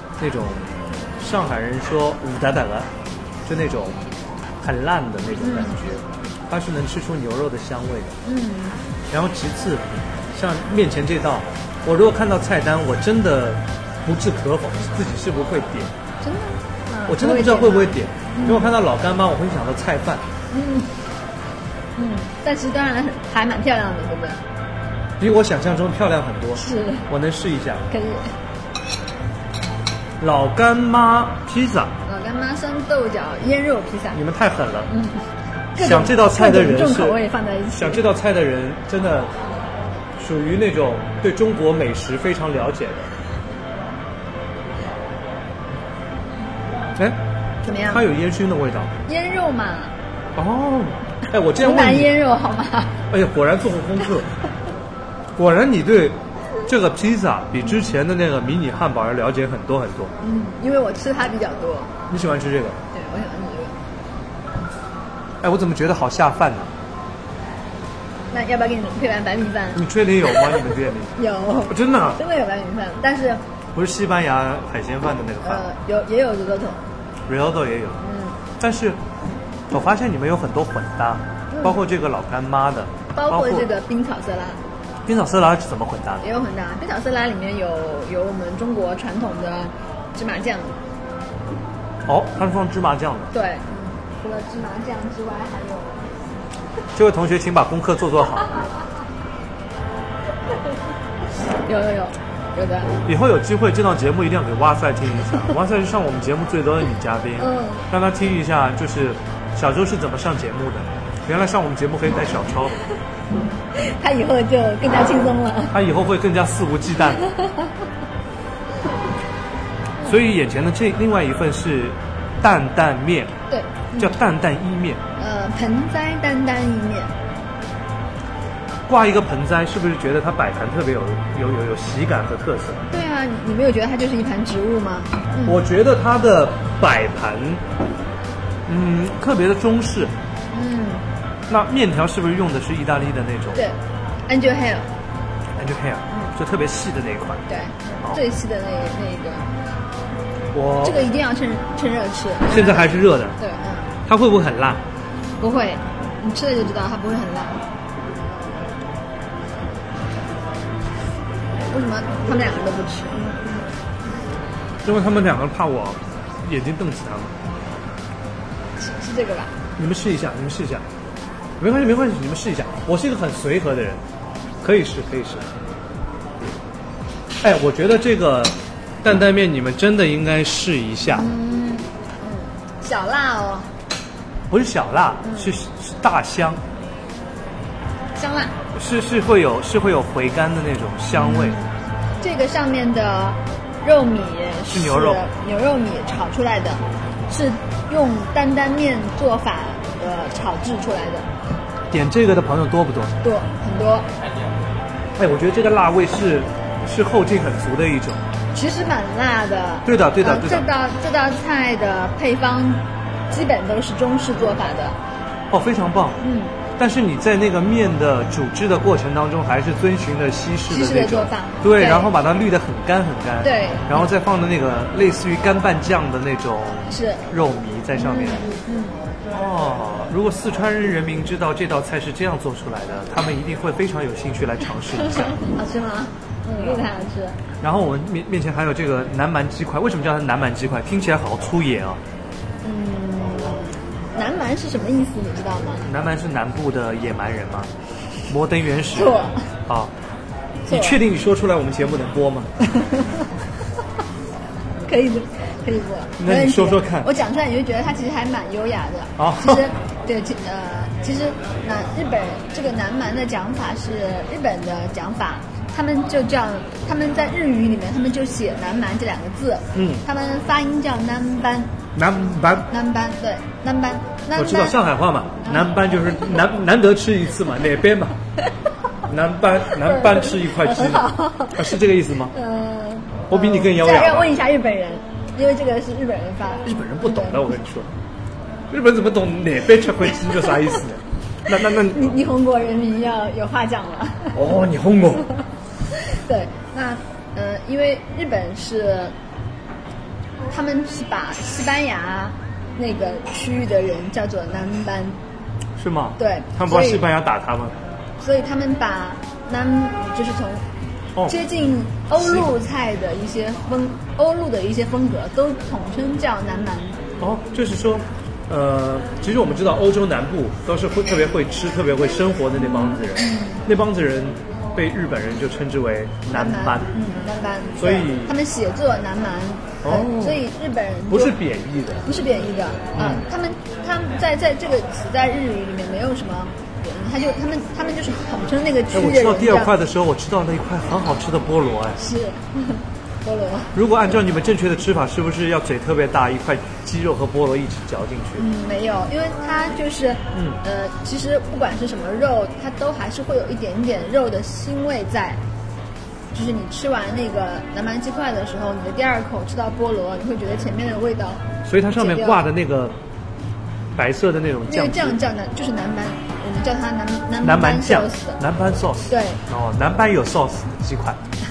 那种上海人说五打打了，就那种很烂的那种感觉，它是能吃出牛肉的香味的。嗯然后其次，像面前这道，我如果看到菜单，我真的不置可否，自己是不会点，真的，嗯我真的不知道会不会点点，因为我看到老干妈，我会想到菜饭，吗嗯，但是当然还蛮漂亮的，对不对？比我想象中漂亮很多。是的我能试一下可以，老干妈披萨，老干妈酸豆角腌肉披萨，你们太狠了。嗯，各种想这道菜的人各种是重口味放在一起，想这道菜的人真的属于那种对中国美食非常了解的。哎，嗯怎么样它？有烟熏的味道。腌肉嘛，哦，哎，我这样湖问南你，腌肉好吗？ 哎呀，果然做过功课，果然你对这个披萨比之前的那个迷你汉堡要了解很多很多。嗯，因为我吃它比较多，你喜欢吃这个？对我喜欢吃这个。哎，我怎么觉得好下饭呢？那要不要给你配碗白米饭？你确定有吗？你们 店里？有，哦真的啊真的有白米饭，但是不是西班牙海鲜饭的那个饭呃，有也有土豆头， ，risotto 也有，嗯，但是我发现你们有很多混搭，嗯包括这个老干妈的，包括这个冰草色拉冰草色拉是怎么混搭的？也有很大。冰草色拉里面有有我们中国传统的芝麻酱，哦，它是放芝麻酱的。对，除了芝麻酱之外，还有这位同学，请把功课做做好，有有有有的，以后有机会这档节目一定要给哇塞听 一下。哇塞是上我们节目最多的女嘉宾，嗯让她听一下就是小周是怎么上节目的。原来上我们节目可以带小 超，他以后就更加轻松了。她以后会更加肆无忌 惮。所以眼前的这另外一份是担担面，对，叫担担一面，呃，盆栽担担一面，挂一个盆栽，是不是觉得它摆盘特别有有有有喜感和特色？对啊，你你没有觉得它就是一盘植物吗？嗯我觉得它的摆盘，嗯，特别的中式。嗯，那面条是不是用的是意大利的那种对，Angel 嗯 Hair， ？Angel hair，就特别细的那一款。对好，最细的那那一个，我这个一定要趁趁热吃。现在还是热的，对，嗯，它会不会很辣？不会，你吃了就知道它不会很辣。为什么他们两个都不吃？嗯因为他们两个怕我眼睛瞪起他们。是是这个吧？你们试一下，你们试一下，没关系，没关系，你们试一下。我是一个很随和的人，可以试，可以试。哎，我觉得这个担担面你们真的应该试一下，嗯嗯，小辣哦，不是小辣，嗯是是大香，香辣。是是会有是会有回甘的那种香味。这个上面的肉米是牛肉，牛肉米炒出来的，是用担担面做法呃炒制出来的，点这个的朋友多不多？多很多，哎，我觉得这个辣味是是后劲很足的一种。其实蛮辣的。对的对的呃对的这道这道菜的配方基本都是中式做法的，哦，非常棒。嗯，但是你在那个面的煮制的过程当中，还是遵循了西式西的式的那种做法对，对然后把它滤得很干很干，对然后再放的那个类似于干拌酱的那种是肉糜在上面。嗯，哦，如果四川人民知道这道菜是这样做出来的，他们一定会非常有兴趣来尝试 一下。好吃吗？嗯，又太好吃了。然后我们面面前还有这个南蛮鸡块，为什么叫它南蛮鸡块？听起来好粗野啊！南蛮是什么意思？你知道吗？南蛮是南部的野蛮人吗？摩登原始错。好，错你确定你说出来我们节目能播 吗？可以的，可以播。那你说说看我讲出来你就觉得它其实还蛮优雅的。哦其实对，其呃，其实南日本这个南蛮的讲法是日本的讲法，他们就叫他们在日语里面他们就写南蛮这两个字，嗯他们发音叫南班南蛮，南班对南班南班。我知道上海话嘛，南班就是难难得吃一次嘛，哪 边嘛？南班南班吃一块鸡嘛，啊是这个意思吗？呃，我比你更优雅再要问一下日本人，因为这个是日本人发。日本人不懂的，我跟你说，日本怎么懂哪边吃块鸡这啥意 思呢？那那那你你红国人民要有话讲了。哦，你哄 我。对，那呃，因为日本是他们是把西班牙那个区域的人叫做南蛮，是吗？对他们不是所以西班牙打他们。所以他们把南就是从哦，接近欧陆菜的一些风，欧陆的一些风格都统称叫南蛮。哦，就是说，呃，其实我们知道欧洲南部都是会特别会吃、特别会生活的那帮子人，嗯那帮子人被日本人就称之为南蛮，嗯，南蛮。所以对他们写作南蛮，哦呃所以日本人不就是贬义的。不是贬义的，嗯啊，他们他们在在这个词在日语里面没有什么，嗯他就他们他们就是统称那个区哎，我域的吃人到第二块 叫的时候，我吃到了一块很好吃的菠萝，哎，是菠萝，如果按照你们正确的吃法，是不是要嘴特别大，一块鸡肉和菠萝一起嚼进去？嗯，没有，因为它就是，嗯呃，其实不管是什么肉，它都还是会有一点点肉的腥味在。就是你吃完那个南蛮鸡块的时候，你的第二口吃到菠萝，你会觉得前面的味道，所以它上面剪掉挂的那个白色的那种那酱个汁，酱叫南，就是南蛮，我们叫它南南南蛮酱 sauce，南蛮 sauce，对哦，南蛮有 sauce 的鸡块，